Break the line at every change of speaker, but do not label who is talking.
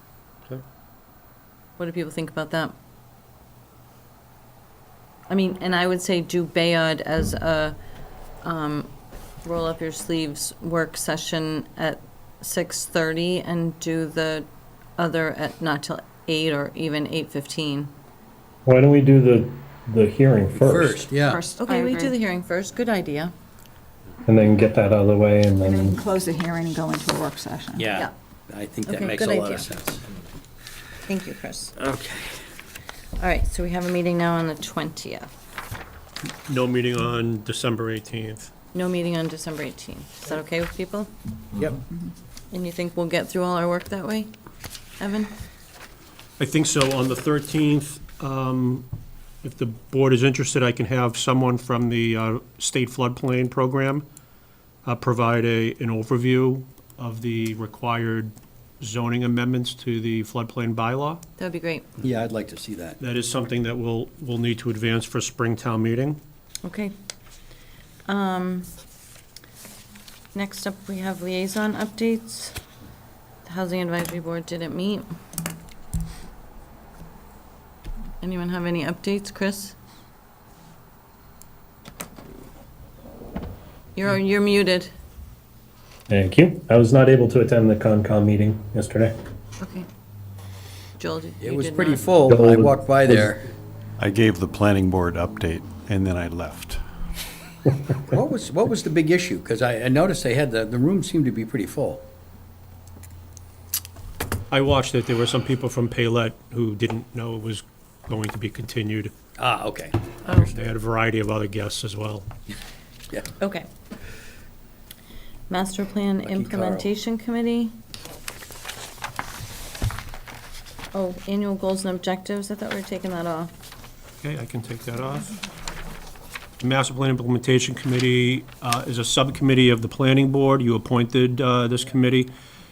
What do people think about that? I mean, and I would say do Bayard as a, um, roll up your sleeves work session at six thirty and do the other at not till eight or even eight fifteen.
Why don't we do the, the hearing first?
yeah.
First, I
Okay, we do
agree.
the hearing first, good idea.
And then get that out of the way and
And then
then,
close the hearing and go into a work session.
Yeah, I think that
Okay,
makes a
good
lot
idea.
of sense.
Thank you, Chris.
Okay.
All right, so we have a meeting now on the twentieth.
No meeting on December 18th.
No meeting on December eighteenth. Is that okay with people?
Yep.
And you think we'll get through all our work that way, Evan?
I think so. On the 13th, um, if the board is interested, I can have someone from the uh, state floodplain program uh, provide a, an overview of the required zoning amendments to the floodplain bylaw.
That'd be great.
Yeah, I'd like to see that.
That is something that we'll, we'll need to advance for spring town meeting.
Okay. Um, Next up, we have liaison updates. The Housing Advisory Board didn't meet. Anyone have any updates, Chris? You're, you're muted.
thank you. I was not able to attend the Concom meeting yesterday.
Okay. Joel, did- you
It was
did
pretty
not-
full. I walked by there.
I gave the planning board update, and then I left.
What was, what was the big issue? Because I I noticed they had, the, the room seemed to be pretty full.
I watched it. There were some people from Paylette who didn't know it was going to be continued.
Ah, okay,
They had a variety of other guests as well.
yeah.
Okay. Master Plan
Lucky Carl.
Implementation Committee. Oh, annual goals and objectives, I thought we were taking that off.
Okay, I can take that off. The Master Plan Implementation Committee uh, is a subcommittee of the Planning Board. You appointed uh, this committee.